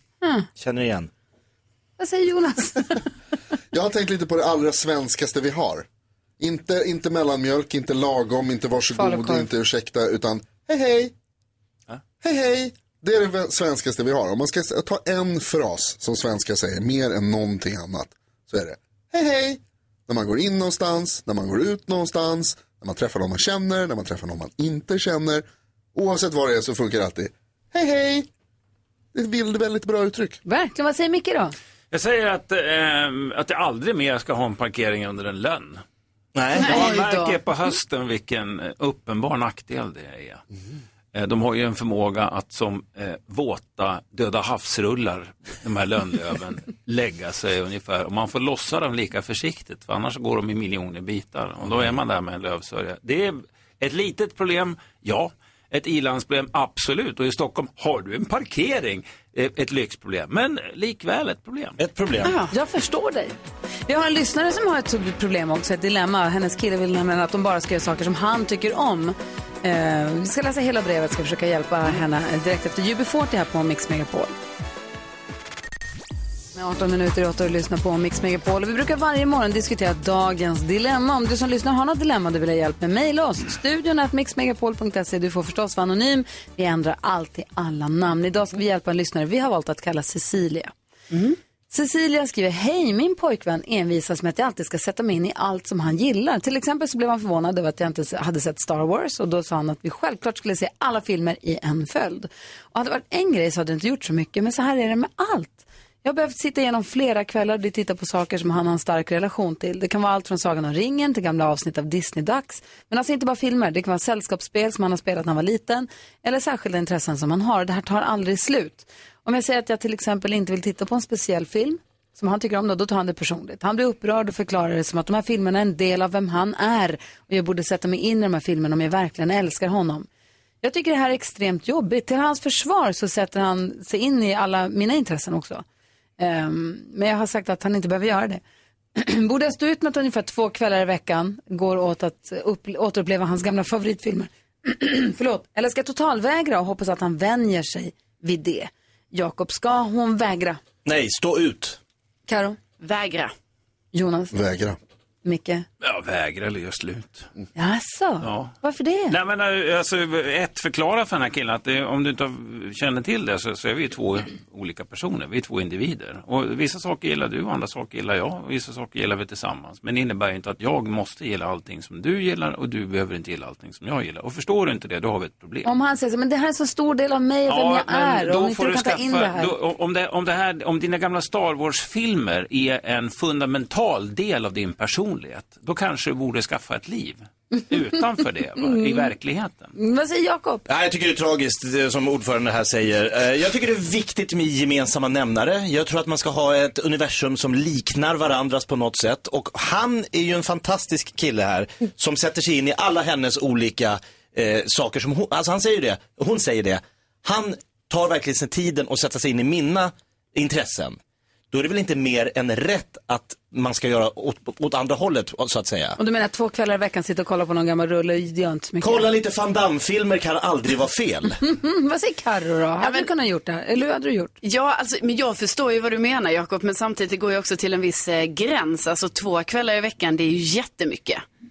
Mm. känner igen. Vad säger Jonas? Jag har tänkt lite på det allra svenskaste vi har. Inte, inte mellanmjölk, inte lagom, inte varsågod, Falukorv. inte ursäkta, utan hej hej. Hej hej. Det är det svenskaste vi har. Om man ska s- ta en fras som svenskar säger mer än någonting annat så är det hej hej. När man går in någonstans, när man går ut någonstans, när man träffar någon man känner, när man träffar någon man inte känner. Oavsett vad det är så funkar det alltid. Hej hej. Det är ett väldigt, väldigt bra uttryck. Verkligen. Vad säger Micke då? Jag säger att, ehm, att jag aldrig mer ska ha en parkering under en lön. Nej. Jag Oj då. märker på hösten vilken eh, uppenbar nackdel det är. Mm. Eh, De har ju en förmåga att som eh, våta döda havsrullar, de här lönnlöven, lägga sig ungefär. Och man får lossa dem lika försiktigt, för annars går de i miljoner bitar. Och då är man där med en lövsörja. Det är ett litet problem, ja. Ett ilandsproblem, absolut. Och i Stockholm har du en parkering, eh, ett lyxproblem. Men likväl ett problem. Ett problem. Ja, jag förstår dig. Vi har en lyssnare som har ett problem också, ett dilemma. Hennes kille vill nämligen att de bara ska göra saker som han tycker om. Eh, vi ska läsa hela brevet, ska försöka hjälpa henne direkt efter UB40 här på Mix Megapol. Med 18 minuter i åtta och lyssna på Mix Megapol. Och Vi brukar varje morgon diskutera dagens dilemma. Om du som lyssnar har något dilemma du vill ha hjälp med, mejla oss. Studion at mixmegapol.se. Du får förstås vara anonym. Vi ändrar alltid alla namn. Idag ska vi hjälpa en lyssnare vi har valt att kalla Cecilia. Cecilia skriver, hej min pojkvän envisas med att jag alltid ska sätta mig in i allt som han gillar. Till exempel så blev han förvånad över att jag inte hade sett Star Wars och då sa han att vi självklart skulle se alla filmer i en följd. Och hade det varit en grej så hade det inte gjort så mycket, men så här är det med allt. Jag har behövt sitta igenom flera kvällar där vi tittar på saker som han har en stark relation till. Det kan vara allt från Sagan om ringen till gamla avsnitt av Disney-dags. Men alltså inte bara filmer, det kan vara sällskapsspel som han har spelat när han var liten eller särskilda intressen som han har. Det här tar aldrig slut. Om jag säger att jag till exempel inte vill titta på en speciell film som han tycker om, då, då tar han det personligt. Han blir upprörd och förklarar det som att de här filmerna är en del av vem han är och jag borde sätta mig in i de här filmerna om jag verkligen älskar honom. Jag tycker det här är extremt jobbigt. Till hans försvar så sätter han sig in i alla mina intressen också. Ehm, men jag har sagt att han inte behöver göra det. Borde jag stå ut med att ungefär två kvällar i veckan går åt att upp, återuppleva hans gamla favoritfilmer? Förlåt. Eller ska jag totalvägra och hoppas att han vänjer sig vid det? Jakob, ska hon vägra? Nej, stå ut. Karo? Vägra. Jonas? Vägra. Micke? Jag vägrar eller gör slut. Mm. Jaså? Ja. Varför det? Nej men eh, alltså, ett, förklara för den här killen att det, om du inte har- känner till det så, så är vi ju två olika personer, vi är två individer. Och vissa saker gillar du, andra saker gillar jag och vissa saker gillar vi tillsammans. Men det innebär ju inte att jag måste gilla allting som du gillar och du behöver inte gilla allting som jag gillar. Och förstår du inte det, då har vi ett problem. Om han säger så, men det här är en så stor del av mig och vem jag är. och Om inte du kan ta in det här. då, om, det, om, det här, om dina gamla Star Wars-filmer är en fundamental del av din personlighet, då kanske du borde skaffa ett liv utanför det, va? i Mm. verkligheten. Mm, Vad säger Jakob? Nej, jag tycker det är tragiskt det som ordförande här säger. Eh, Jag tycker det är viktigt med gemensamma nämnare. Jag tror att man ska ha ett universum som liknar varandras på något sätt. Och han är ju en fantastisk kille här som sätter sig in i alla hennes olika eh, saker. Som hon, alltså han säger ju det, hon säger det. Han tar verkligen sig tiden och sätter sig in i mina intressen. Då är det väl inte mer än rätt att man ska göra åt, åt andra hållet så att säga. Och du menar att två kvällar i veckan sitta och kolla på någon gammal rulle, det gör inte så mycket. Kolla lite van Damme-filmer kan aldrig vara fel. Mm, vad säger Carro då? Hade du kunnat gjort det här? Eller hur hade du gjort? Ja, alltså, men jag förstår ju vad du menar Jakob, men samtidigt går jag också till en viss eh, gräns. Alltså två kvällar i veckan, det är ju jättemycket.